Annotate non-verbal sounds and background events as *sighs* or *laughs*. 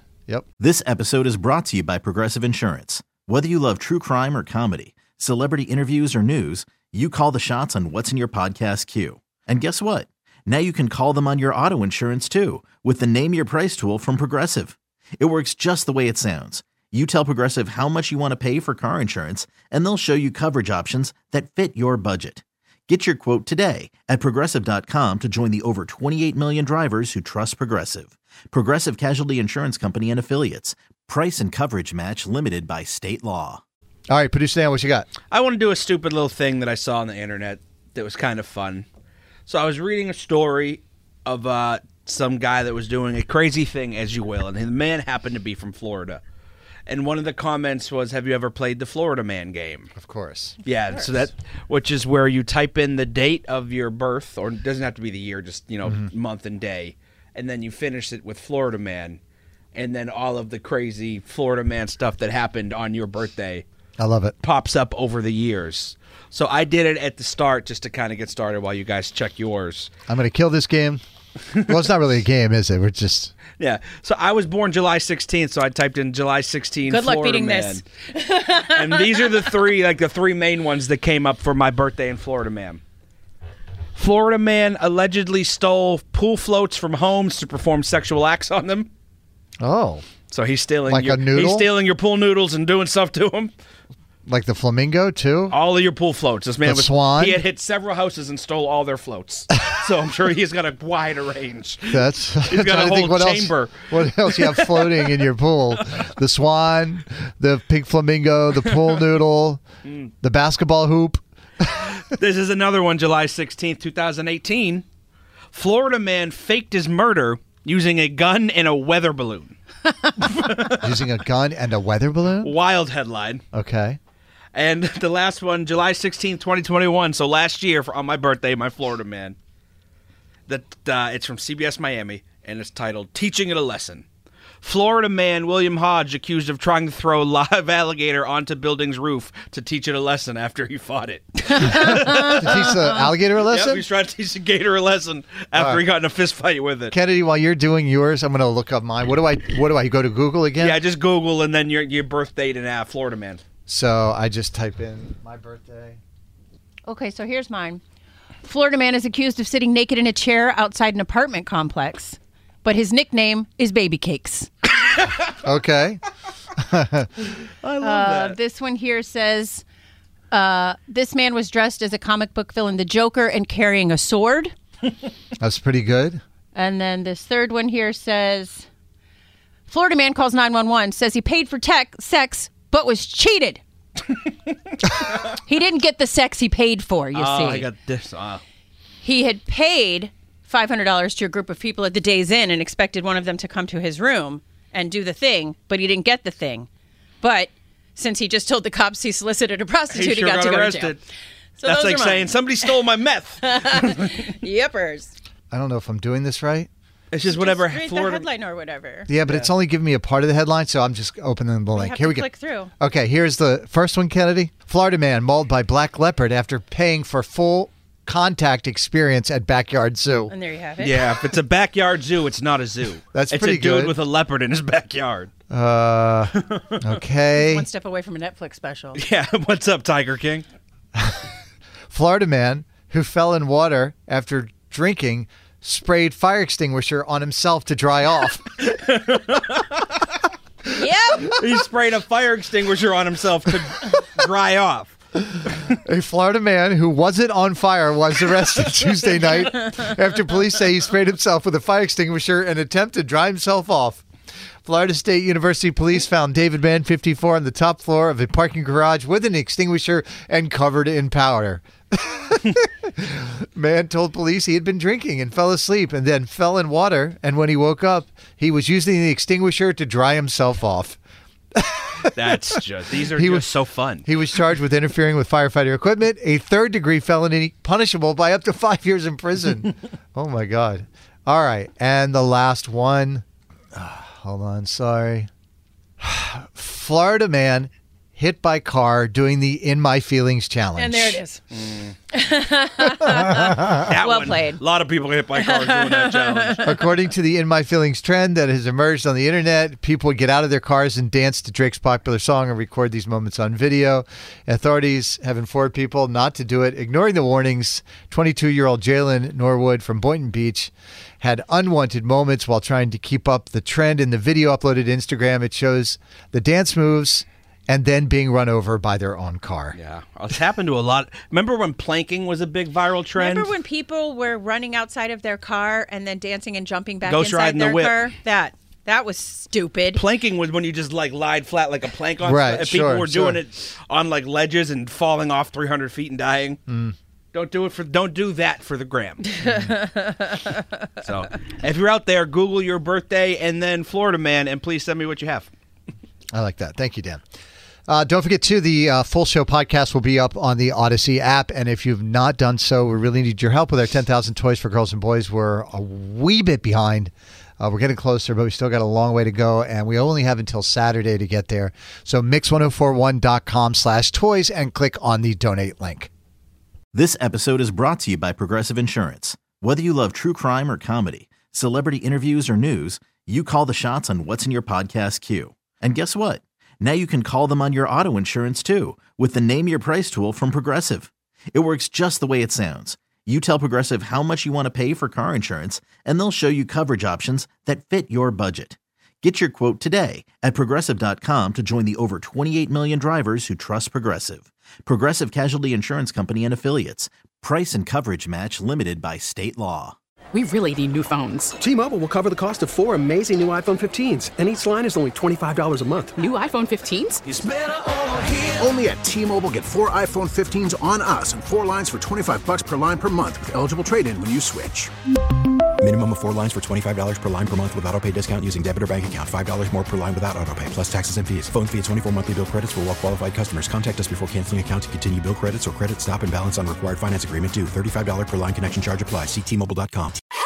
Yep. This episode is brought to you by Progressive Insurance. Whether you love true crime or comedy, celebrity interviews or news, you call the shots on what's in your podcast queue. And guess what? Now you can call them on your auto insurance too with the Name Your Price tool from Progressive. It works just the way it sounds. You tell Progressive how much you want to pay for car insurance, and they'll show you coverage options that fit your budget. Get your quote today at progressive.com to join the over 28 million drivers who trust Progressive. Progressive Casualty Insurance Company and Affiliates. Price and coverage match limited by state law. All right, producer Dan, what you got? I want to do a stupid little thing that I saw on the internet that was kind of fun. So I was reading a story of uh, some guy that was doing a crazy thing, as you will, and the man happened to be from Florida. And one of the comments was, "Have you ever played the Florida Man game?" Of course. Yeah, so that which is where you type in the date of your birth, or it doesn't have to be the year, just you know month and day, and then you finish it with Florida Man, and then all of the crazy Florida Man stuff that happened on your birthday I love it. pops up over the years. So I did it at the start just to kind of get started while you guys check yours. I'm going to kill this game. well, it's not really a game, is it? We're just Yeah. So I was born July 16th, so I typed in July 16th. Good luck Florida beating man. and these are the three, like the three main ones that came up for my birthday in Florida man. Florida man allegedly stole pool floats from homes to perform sexual acts on them. oh, So he's stealing Like your, a noodle? He's stealing your pool noodles and doing stuff to them. like the flamingo too. all of your pool floats. This man The was swan? He had hit several houses and stole all their floats. *laughs* so I'm sure he's got a wide range. That's *laughs* He's I'm got trying a to think whole what chamber. Else, what else you have floating in your pool? The swan, the pink flamingo, the pool noodle, Mm. the basketball hoop. This is another one, July 16th, 2018. Florida man faked his murder using a gun and a weather balloon. Using a gun and a weather balloon. Wild headline. Okay. And *laughs* the last one, July 16th, 2021. So last year for, on my birthday, my Florida man. That uh, it's from CBS Miami and it's titled "Teaching It a Lesson." Florida man William Hodge accused of trying to throw a live *laughs* alligator onto building's roof to teach it a lesson after he fought it. *laughs* To teach the alligator a Uh-huh. Yep, lesson. he's trying to teach the gator a lesson after he got in a fist fight with it. Kennedy, while you're doing yours, I'm going to look up mine. What do I? What do I go to Google again? yeah, just Google and then your your birth date and ah, Florida man. So I just type in my birthday. Okay, so here's mine. Florida man is accused of sitting naked in a chair outside an apartment complex, but his nickname is Baby Cakes. Okay. I love Uh, that. this one here says uh, this man was dressed as a comic book villain, the Joker, and carrying a sword. That's pretty good. And then this third one here says Florida man calls 911, says he paid for tech, sex, but was *laughs* cheated. he didn't get the sex he paid for, you Oh, see. I got this. ah. he had paid $500 to a group of people at the Days Inn and expected one of them to come to his room and do the thing, but he didn't get the thing. But since he just told the cops he solicited a prostitute, he he, sure got, got, to go arrested. to jail. So That's those like are mine. saying somebody stole *laughs* my meth. yippers. I don't know if I'm doing this right. It's just whatever Read the Florida. headline or whatever. Yeah, but it's only giving me a part of the headline, so I'm just opening the link. have Here to we go. click through. Okay, here's the first one, Kennedy. Florida man mauled by black leopard after paying for full contact experience at backyard zoo. *laughs* And there you have it. Yeah, if it's a backyard zoo, it's not a zoo. *laughs* That's it's pretty a dude good. with a leopard in his backyard. Uh, okay. One step away from a Netflix *laughs* special. Yeah, what's up, Tiger King? Florida man who fell in water after drinking sprayed fire extinguisher on himself to dry off. *laughs* yep. He sprayed a fire extinguisher on himself to dry off. A Florida man who wasn't on fire was arrested Tuesday night after police say he sprayed himself with a fire extinguisher in an attempt to dry himself off. Florida State University police found David Mann, 54, on the top floor of a parking garage with an extinguisher and covered in powder. *laughs* Man told police he had been drinking and fell asleep and then fell in water. And when he woke up, he was using the extinguisher to dry himself off. That's just these are He just was- so fun. He was charged with interfering with firefighter equipment, a third degree felony punishable by up to five years in prison. oh my God. All right, and the last one. *sighs* Ah, hold on, sorry. *sighs* Florida man hit by car doing the in my feelings challenge. And there it is. That Well one, played. A lot of people get hit by cars *laughs* doing that challenge. According to the In My Feelings trend that has emerged on the internet, people would get out of their cars and dance to Drake's popular song and record these moments on video. Authorities have informed people not to do it, ignoring the warnings. 22 year old Jalen Norwood from Boynton Beach had unwanted moments while trying to keep up the trend. In the video uploaded to Instagram, it shows the dance moves and then being run over by their own car. Yeah, it's happened to a lot. Remember when planking was a big viral trend? Remember when people were running outside of their car and then dancing and jumping back Ghost inside riding the their whip. car? That that was stupid. planking was when you just like lied flat like a plank on Right, and people sure, were doing sure. it on like ledges and falling off 300 feet and dying Mm. don't do it for don't do that for the gram so if you're out there google your birthday and then florida man and please send me what you have I like that. Thank you, Dan. Uh, don't forget, too, the uh, full show podcast will be up on the Odyssey app. And if you've not done so, we really need your help with our 10,000 Toys for Girls and Boys. We're a wee bit behind. Uh, we're getting closer, but we still got a long way to go. And we only have until Saturday to get there. So mix1041.com slash toys and click on the donate link. This episode is brought to you by Progressive Insurance. Whether you love true crime or comedy, celebrity interviews or news, you call the shots on what's in your podcast queue. And guess what? Now you can call them on your auto insurance too with the Name Your Price tool from Progressive. It works just the way it sounds. You tell Progressive how much you want to pay for car insurance, and they'll show you coverage options that fit your budget. Get your quote today at progressive.com to join the over 28 million drivers who trust Progressive. Progressive Casualty Insurance Company and Affiliates. Price and coverage match limited by state law. We really need new phones. T-Mobile will cover the cost of four amazing new iPhone 15s, and each line is only $25 a month. New iPhone 15s? Only at T-Mobile, get four iPhone 15s on us and four lines for 25 bucks per line per month with eligible trade-in when you switch. Minimum of four lines for $25 per line per month with auto pay discount using debit or bank account. $5 more per line without auto pay, plus taxes and fees. Phone fee at 24 monthly bill credits for all qualified customers. Contact us before canceling account to continue bill credits or credit stop and balance on required finance agreement due. $35 per line connection charge applies. Ctmobile.com.